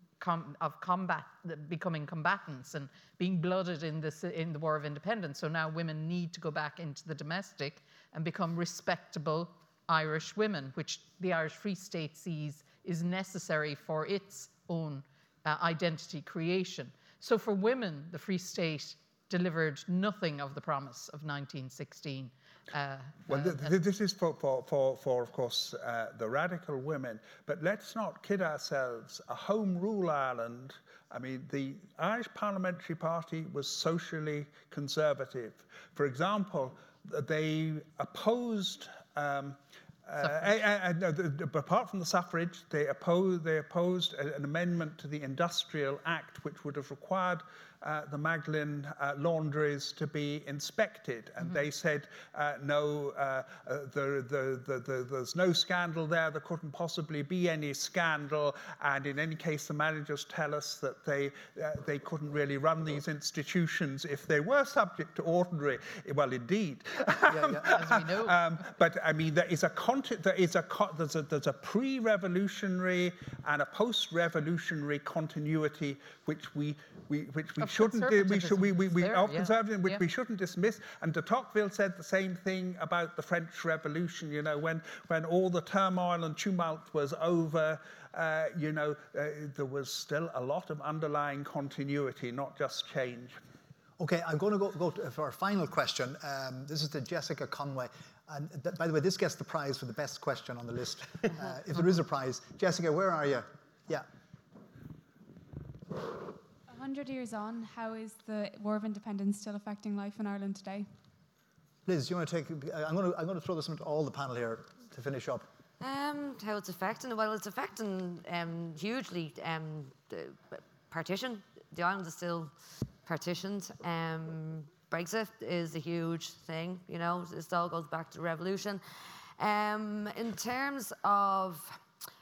com- of combat, becoming combatants and being blooded in, this, in the War of Independence. So now women need to go back into the domestic and become respectable Irish women, which the Irish Free State sees is necessary for its own uh, identity creation. So for women, the Free State delivered nothing of the promise of 1916. Uh, well, th- th- this is for, for, for, for of course, uh, the radical women, but let's not kid ourselves. A home rule Ireland, I mean, the Irish Parliamentary Party was socially conservative. For example, they opposed. Um, uh, apart from the suffrage, they opposed, they opposed an amendment to the Industrial Act, which would have required uh, the Magdalen uh, laundries to be inspected, and mm-hmm. they said uh, no, uh, uh, the, the, the, the, there's no scandal there. There couldn't possibly be any scandal, and in any case, the managers tell us that they uh, they couldn't really run these institutions if they were subject to ordinary. Well, indeed. Yeah, yeah, as we know. um, but I mean, there is a content. There is a there's a there's a pre-revolutionary and a post-revolutionary continuity which we we, which we shouldn't we should we we, we there, of yeah. conservatism which yeah. we shouldn't dismiss. And de Tocqueville said the same thing about the French Revolution. You know, when when all the turmoil and tumult was over, uh, you know, uh, there was still a lot of underlying continuity, not just change. Okay, I'm going to go, go to, for our final question. Um, this is to Jessica Conway. And th- by the way, this gets the prize for the best question on the list, uh, if there is a prize. Jessica, where are you? Yeah. 100 years on, how is the War of Independence still affecting life in Ireland today? Liz, do you want to take? I'm going to, I'm going to throw this into all the panel here to finish up. Um, how it's affecting? Well, it's affecting um, hugely. Um, the partition. The island is still partitioned. Um, Brexit is a huge thing. You know, this all goes back to the revolution. Um, in terms of